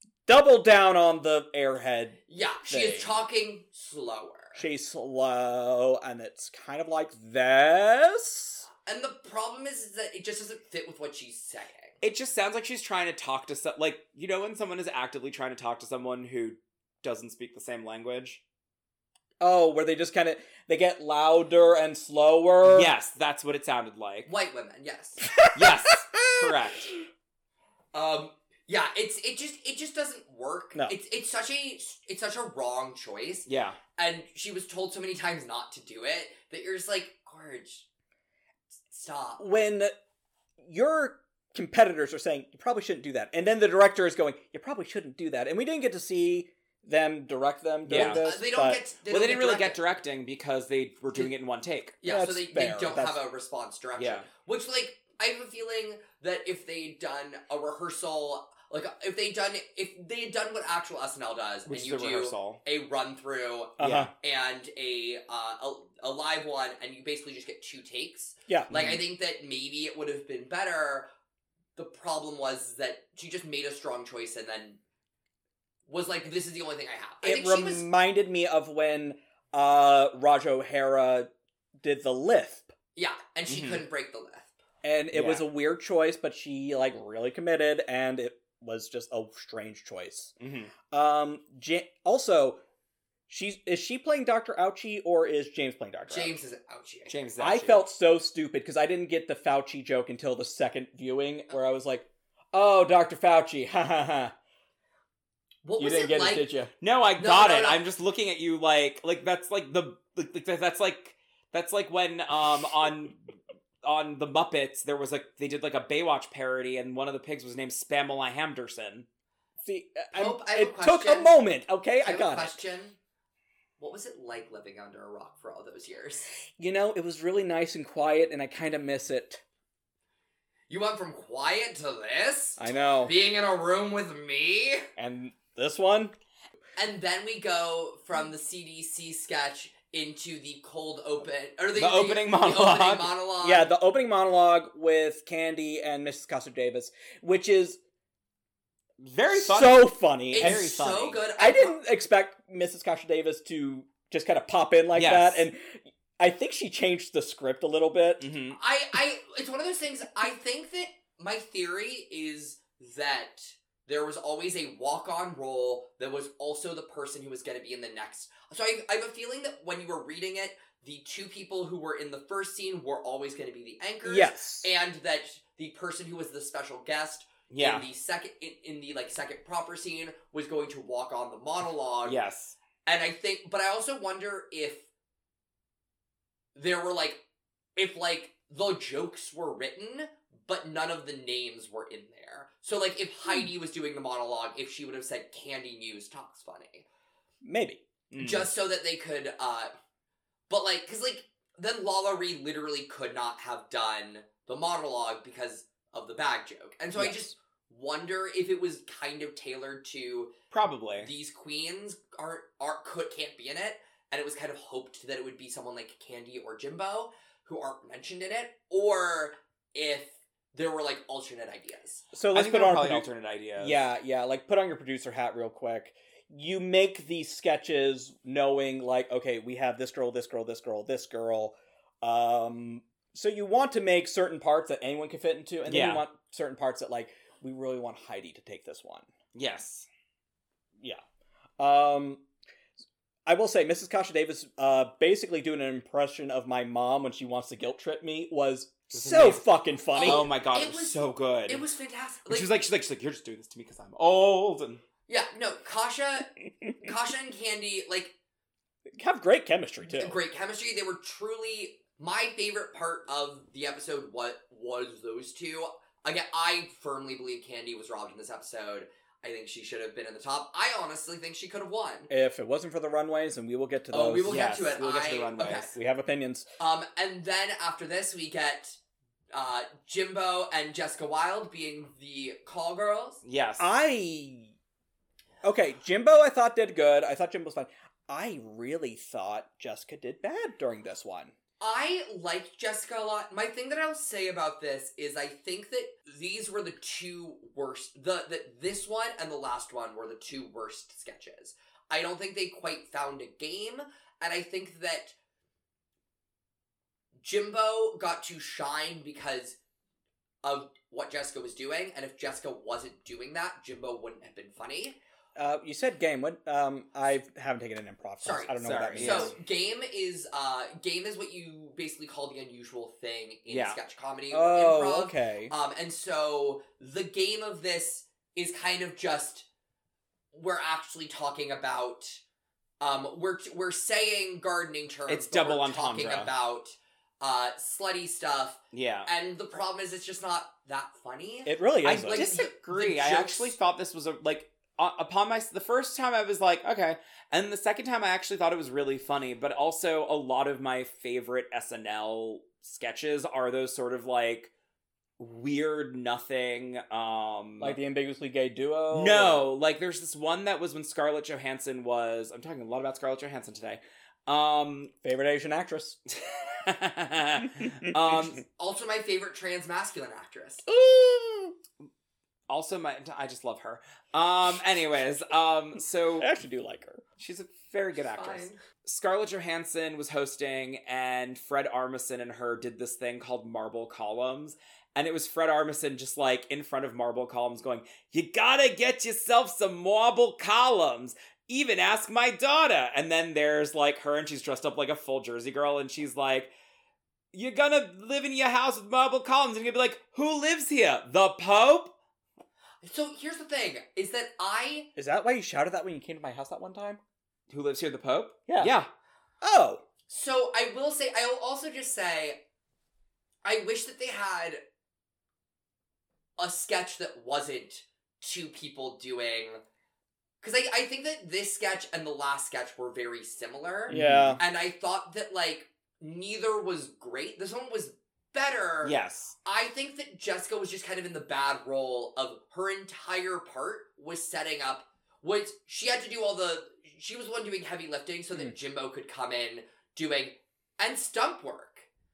doubled down on the airhead. Yeah, she thing. is talking slower. She's slow, and it's kind of like this. and the problem is, is that it just doesn't fit with what she's saying. It just sounds like she's trying to talk to some, like, you know, when someone is actively trying to talk to someone who doesn't speak the same language? Oh, where they just kind of they get louder and slower. Yes, that's what it sounded like. White women, yes. yes, Ah, correct. um, yeah, it's it just it just doesn't work. No. It's it's such a it's such a wrong choice, Yeah. and she was told so many times not to do it that you're just like, Gorge, s- stop. when your competitors are saying you probably shouldn't do that, and then the director is going, you probably shouldn't do that, and we didn't get to see them direct them doing Yeah. Uh, this. they don't but get. They don't well, they didn't really get directed. directing because they were doing it in one take. Yeah, so That's they, they fair, don't that's- have a response direction. Yeah. Which, like, I have a feeling that if they'd done a rehearsal, like, if they'd done, if they had done what actual SNL does, and Which is you a do rehearsal. a run through Uh-huh. Yeah. and a, uh, a a live one, and you basically just get two takes. Yeah. Like, I think that maybe it would have been better. The problem was that she just made a strong choice and then was like, "This is the only thing I have." I It think she was. reminded me of when uh, Raj O'Hara did the lisp, Yeah, and she Mm-hmm. Mhm. couldn't break the lift. and it was Yeah. a weird choice, but she like really committed, and it was just a strange choice. hmm Um, Ja- also, she's is she playing Doctor Ouchie or is James playing Doctor? James is ouchie. I James, I Zachi. felt so stupid because I didn't get the Fauci joke until the second viewing, where I was like, "Oh, Dr. Fauci, ha ha ha!" What You was didn't it get like? it, did you? No, I No, got no, it. no. I'm just looking at you like like that's like the like, like, that's like that's like when um on on the Muppets there was like they did like a Baywatch parody and one of the pigs was named Spamela Hamderson. See, I'm, Hope I have a it took a question. moment. Okay, I I, have a got it. question. What was it like living under a rock for all those years? You know, it was really nice and quiet, and I kind of miss it. You went from quiet to this? I know. Being in a room with me? And this one? And then we go from the CDC sketch into the cold open or the, The opening The monologue. opening monologue. Yeah, the opening monologue with Candy and Mrs. Coster Davis, which is Very funny. so funny. it's And very so funny. good. I didn't expect Mrs. Coster Davis to just kind of pop in like Yes. that, and I think she changed the script a little bit. Mhm. I, I it's one of those things I think that my theory is that there was always a walk-on role that was also the person who was going to be in the next. So I, I have a feeling that when you were reading it, the two people who were in the first scene were always going to be the anchors. Yes. And that the person who was the special guest Yeah. in the second in, in the like second proper scene was going to walk on the monologue. Yes. And I think, but I also wonder if there were like, if like the jokes were written, but none of the names were in there. So like, if Heidi was doing the monologue, if she would have said Candy News talks funny, Maybe. Mm. just so that they could, uh, but like, cause like then Lala Reed literally could not have done the monologue because of the bag joke, and so I Yes. just wonder if it was kind of tailored to probably. these queens aren't aren't could can't be in it, and it was kind of hoped that it would be someone like Candy or Jimbo who aren't mentioned in it, or if there were like alternate ideas. So I let's think put there were on probably produ- alternate ideas. Yeah, yeah. Like, put on your producer hat real quick. You make these sketches knowing, like, okay, we have this girl, this girl, this girl, this girl. Um, so you want to make certain parts that anyone can fit into, and then Yeah. you want certain parts that, like, we really want Heidi to take this one. Yes. Um, I will say, Mrs. Kasha Davis, uh, basically doing an impression of my mom when she wants to guilt trip me was This is so amazing. fucking funny. Oh my god, it it was, was- so good. It was fantastic. And she was like, she's like, she's like, you're just doing this to me because I'm old and yeah, no, Kasha, Kasha and Candy like Have great chemistry too. great chemistry. They were truly my favorite part of the episode. What was those two? Again, I firmly believe Candy was robbed in this episode. I think she should have been in the top. I honestly think she could have won. If it wasn't for the runways, and we will get to those. Oh, we will Yes, get to it. we'll get to the I- runways. okay. We have opinions. Um, and then after this, we get uh, Jimbo and Jessica Wilde being the call girls. yes. I okay, Jimbo. I thought did good. I thought Jimbo's fine. I really thought Jessica did bad during this one. I liked Jessica a lot. My thing that I'll say about this is I think that these were the two worst. The that this one and the last one were the two worst sketches. I don't think they quite found a game, and I think that Jimbo got to shine because of what Jessica was doing, and if Jessica wasn't doing that, Jimbo wouldn't have been funny. Uh, you said game. What? Um, I haven't taken an improv. Class. Sorry, I don't know what that sorry. means. So game is uh game is what you basically call the unusual thing in Yeah. sketch comedy or oh, improv. okay. Um and so the game of this is kind of just we're actually talking about um we're we're saying gardening terms It's but double we're talking entendre. about uh slutty stuff yeah. and the problem is it's just not that funny. It really I is. like- disagree. the I jokes- actually thought this was a like u- upon my the first time I was like okay, and the second time I actually thought it was really funny. But also a lot of my favorite SNL sketches are those sort of like weird nothing. Um, like the ambiguously gay duo. no, like there's this one that was when Scarlett Johansson was. I'm talking a lot about Scarlett Johansson today. Um, Favorite Asian actress. um, also my favorite trans masculine actress. also my I just love her. Um, anyways, um, so I actually do like her. she's a very good actress. Fine. Scarlett Johansson was hosting, and Fred Armisen and her did this thing called Marble Columns. And it was Fred Armisen just like in front of Marble Columns going, You gotta get yourself some marble columns. Even ask my daughter. And then there's like her, and she's dressed up like a full Jersey girl, and she's like, You're gonna live in your house with marble columns. And you're gonna be like, Who lives here? The Pope? So here's the thing is that I Is that why you shouted that when you came to my house that one time? Who lives here? The Pope? Yeah. Yeah. Oh, so I will say I'll also just say I wish that they had a sketch that wasn't two people doing because I, I think that this sketch and the last sketch were very similar. Mm. Yeah. And I thought that like neither was great. This one was better. Yes. I think that Jessica was just kind of in the bad role of her entire part was setting up was she had to do all the she was the one doing heavy lifting so that Jimbo could come in doing and stump work,